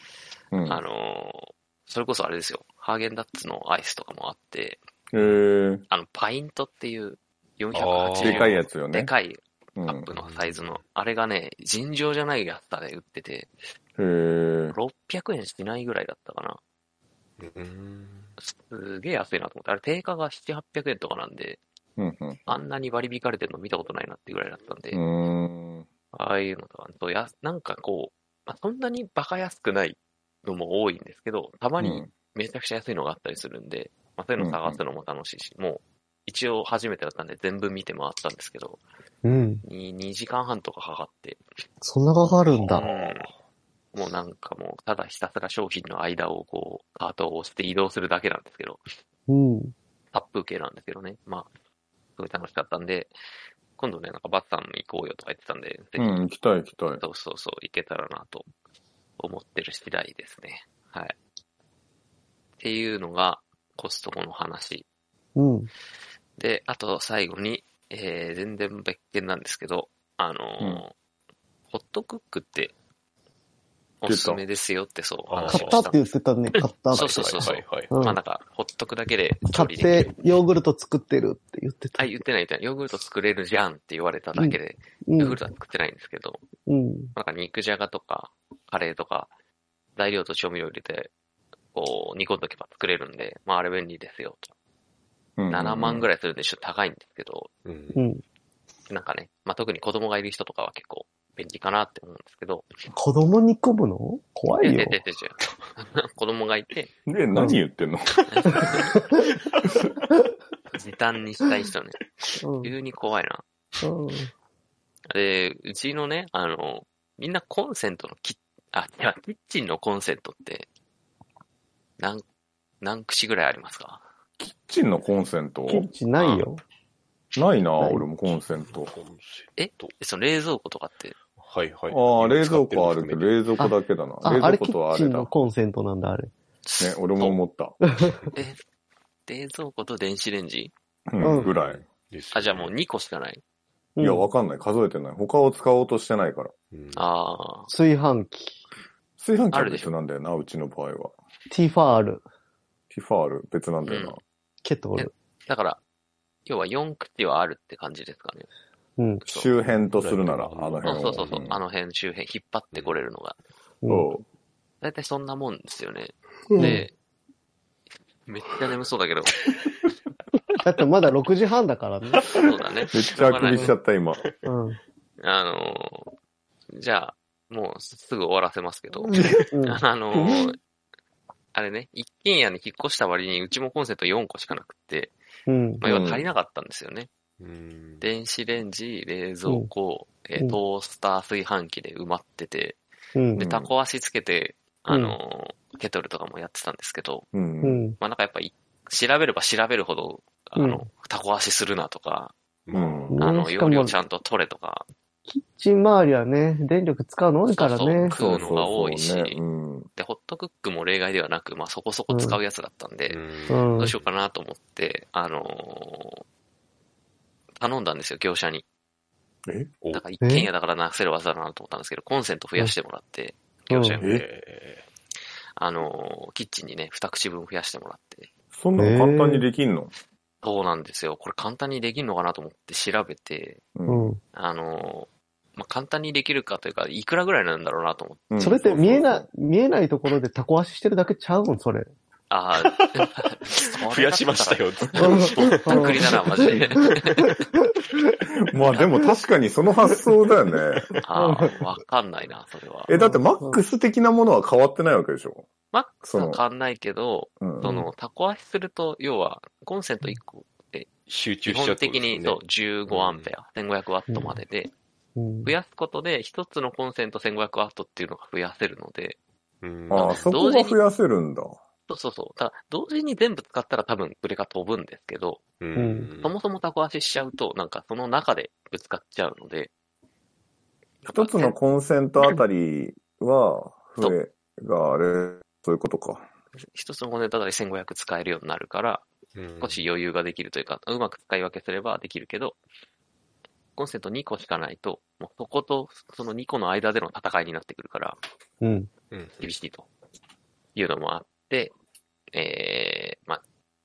うんあのーそれこそあれですよ、ハーゲンダッツのアイスとかもあって、えー、あの、パイントっていうあー480円。でかいやつよね。でかいうんカップのサイズの、あれがね、尋常じゃないやつだね、売ってて、へー600円しないぐらいだったかな。うんすげえ安いなと思って、あれ定価が7、800円とかなんで、うんうんあんなに割り引かれてるの見たことないなってぐらいだったんで、うああいうのとか、そうやなんかこう、まあ、そんなにバカ安くないのも多いんですけど、たまーん。にめちゃくちゃ安いのがあったりするんで、まあ、そういうの探すのも楽しいし、もう一応初めてだったんで全部見て回ったんですけど、うん。に2時間半とかかかって、そんなかかるんうだ。んもうなんかもう、ただひたすら商品の間をこう、カートを押して移動するだけなんですけど、うん。タップ系なんですけどね。まあ、すごい楽しかったんで、今度ね、なんかバッサン行こうよとか言ってたんで、ぜうひ、ん、行きたい行きたい。そうそうそう、行けたらなと思ってる次第ですね。はい。っていうのが、コストコの話。うん。で、あと最後に、えー、全然別件なんですけど、あのーうんホットクックって、おすすめですよってそう、話買をしったたんっでてす言ってたね、買ったってそうそうそうそうはいはいはい。うんまあなんか、ほっとくだけで調買理っできる。て、ヨーグルト作ってるって言ってあ、た。言ってない言ってない。ヨーグルト作れるじゃんって言われただけで、うヨーグんル。トは作ってないんですけど、うん。なんか肉じゃがとか、カレーとか、材料と調味料入れて、こう、煮込んどけば作れるんで、まああれ便利ですよと。7万ぐららい。いするんでちょっと高いんですけど、うんうん。なんかね、まあ特に子供がいる人とかは結構便利かなって思うんですけど、子供煮込むの怖いでよで。でで 子供がいて、で、何言ってんの時短にしたい人ね、うん急に怖いな。うん。で、うちのね、あの、みんなコンセントのキッ、あ、いや、キッチンのコンセントって、何、何口ぐらいありますかキッチンのコンセントキッチンないよ。ないな、ない俺もコンセント。コンセントえその冷蔵庫とかって、あはいはい。ああ、今冷使蔵って庫あんるでけすど、ね冷蔵庫だけだな。あ、冷あ蔵れ庫キとッあチれンだ。のね、コンセントなんだ、あれ。俺も思った。え、冷蔵庫と電子レンジうん、ぐらい。ですあ、じゃあもう2個しかない。うんいや、わかんない。数えてない。他を使おうとしてないから。うんああ、炊飯器。炊飯器あはるでしょ別なんだよな、うちの場合は。ティファール。ティファール、別なんだような。んケトル。だから、要は4口はあるって感じですかね。うん。周辺とするなら、あのあ辺を。そうそうそう、んあの辺周辺引っ張ってこれるのが。うんそうだいたいそんなもんですよね。うんで、めっちゃ眠そうだけど、だってまだ6時半だからね。そうだね。めっちゃあくびしちゃった、今。うん。あのー、じゃあ、もうすぐ終わらせますけど、うんあのー、あれね、一軒家に引っ越した割にうちもコンセント4個しかなくて、うん。まあ、要は足りなかったんですよね。うん電子レンジ、冷蔵庫、えートースター、炊飯器で埋まってて、うんで、うんタコ足つけて、うんあのー、ケトルとかもやってたんですけど、う。うんん。まあなんかやっぱり、調べれば調べるほど、あうの、タコ足するなとか、うまん。うんあの、し容かも量ちゃんと取れとか、チン周りはね、電力使うの多いからね。食うのが多いしそうそうそうねうん。で、ホットクックも例外ではなく、まあそこそこ使うやつだったんで、うんどうしようかなと思って、あのー頼んだんですよ、業者に。えおだから一軒家だからなくせる技だなと思ったんですけど、コンセント増やしてもらって、うん業者に、ええあのーキッチンにね、二口分増やしてもらって。そんなの簡単にできんのそうなんですよ。これ簡単にできるのかなと思って調べて、ううんん。あのーまあ、簡単にできるかというか、いくらぐらいなんだろうなと思って。うんそれって見えない、見えないところでタコ足してるだけちゃうんそれ。ああ、ー 増やしましたよ。 よ。たっくりだな、マジで。まあでも確かにその発想だよね。ああ、わかんないな、それは。え、だってマックス的なものは変わってないわけでしょマックスは変わんないけど、うん。その、タコ足すると、要は、コンセント1個、集中基しちゃ本ってこと的ですよに、ねそう、15アンペア、1500ワットまでで、うん増やすことで、一つのコンセント1500ワットっていうのが増やせるので、うんああ、そこが増やせるんだ。そうそうそう。ただ、同時に全部使ったら多分、それが飛ぶんですけど、うんんそもそもタコ足しちゃうと、なんかその中でぶつかっちゃうので、一つのコンセントあたりは、増えがあれ、そういうことか。一つのコンセントあたり1500使えるようになるから、うん少し余裕ができるというか、うまく使い分けすればできるけど、コンセント2個しかないと、もうそことその2個の間での戦いになってくるから、うん。うん厳しいというのもあって、えー、まあ、